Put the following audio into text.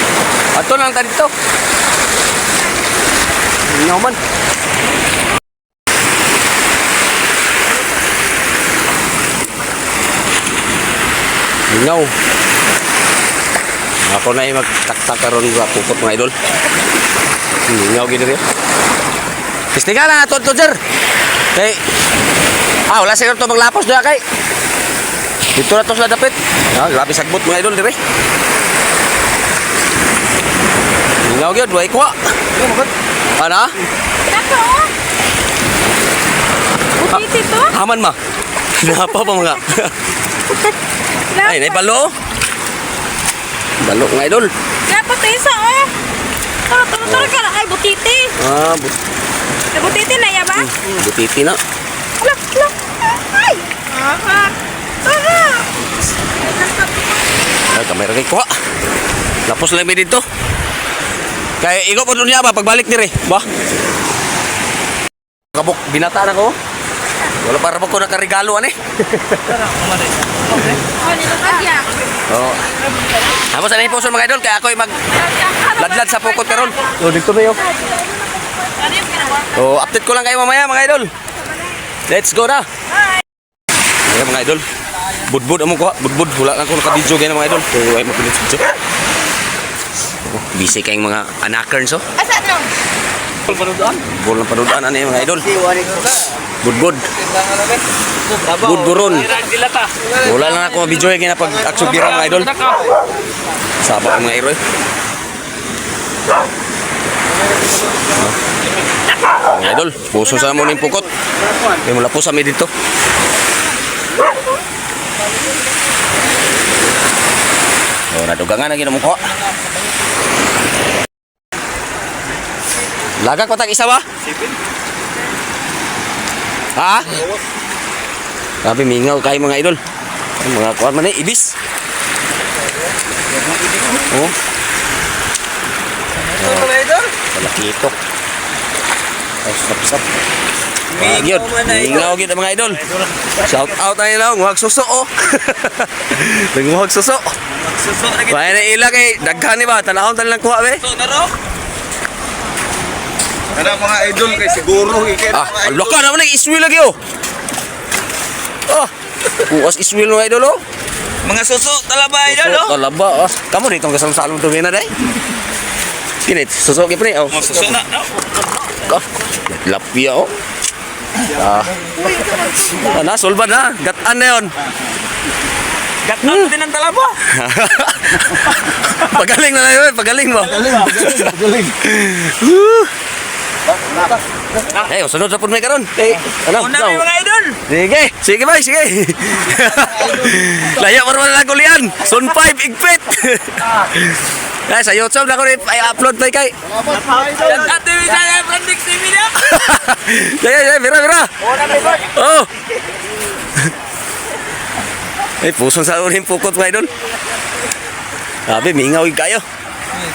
Ato lang tayo dito. Hingaw man. Hingaw. Ako na yung magtaktak karon sa pupot mga idol. Hingaw gini rin. Tistingan na ato ito, sir. Kay, ah, wala siguro ito maglapos doon kay. Dito na to sila dapit. Ah, grabe sagbot mga idol dire. Ingaw gyud, way kwa. Ana? Dako oh. Butiti to. Haman ma. Napa pa mga. Ay, nay balo. Balo nga idol. Dapat isa oh. Tara, tara, tara ka na. Ay, butiti. Ah, but butiti na ya ba? butiti na. Ala, ala. Ay. Aha. Tara. Ay, kamera kay kwa. Lapos lang mi dito. Kay igo po niya ba pagbalik dire, ba? Kabuk binata na ko. Wala para pa ko nakaregalo ani. Oh, nilagyan. Oo. Amo sa ni puso mga idol kay ako mag ladlad sa pukot karon. Oh, dito na yo. Oh, update ko lang kayo mamaya mga idol. Let's go na. Ayan mga idol. Budbud amo ko, budbud wala na ako naka-video ganyan mga idol. Kaya ay mapilit video. Oh, busy kayong mga anakerns oh. Asa no? Bol ng panudan ano yung mga idol. Budbud. Budburon. Wala lang ako ma-video kaya na pag aksyon biro mga idol. Saba ang mga hero eh. Mga idol, puso sa mo ng pukot. Kaya mula po sa amin dito. Oh, nadugangan na ginamong ko. Lagak patag isa ba? Ha? Sabi mingaw kayo mga idol. Ang Mga kuwan man eh, ibis. Oh. Malakitok. Ay, stop, stop. Ah, yun. Mingaw yun mga idol. Shout out tayo lang. Huwag suso, oh. Nang huwag suso. Kaya na ila kay daghan ni ba? Tanahon talang kuha, be. Kana mga idol kay siguro ikay Ah, ang laka naman ng iswil lagi, oh. Ah, bukas iswil mga idol, oh. mga suso talaba idol Suso, talaba, oh. Kamu dito ang kasalong-salong ito na, day. Kinit, suso, pa ni, oh. Mga suso na. Ka. Lapia oh. Ah. Ah, na, solba na. Gatan na yun. Gatnan din ang talaba. Pagaling na na yun. Pagaling mo. Galing. Eh, oh, sunod sa pun may karon. Eh, ano? Una may mga idol. Sige, sige ba, sige. Layo pa naman lang kulian. Son 5, igpit. Ay, sa YouTube na ko rin, ay upload pa kay. At TV saya Brandix TV na. Sige, sige, mira, mira. Oh. Eh, pusong sa unin pukot mga idol. Sabi, mingaw kayo.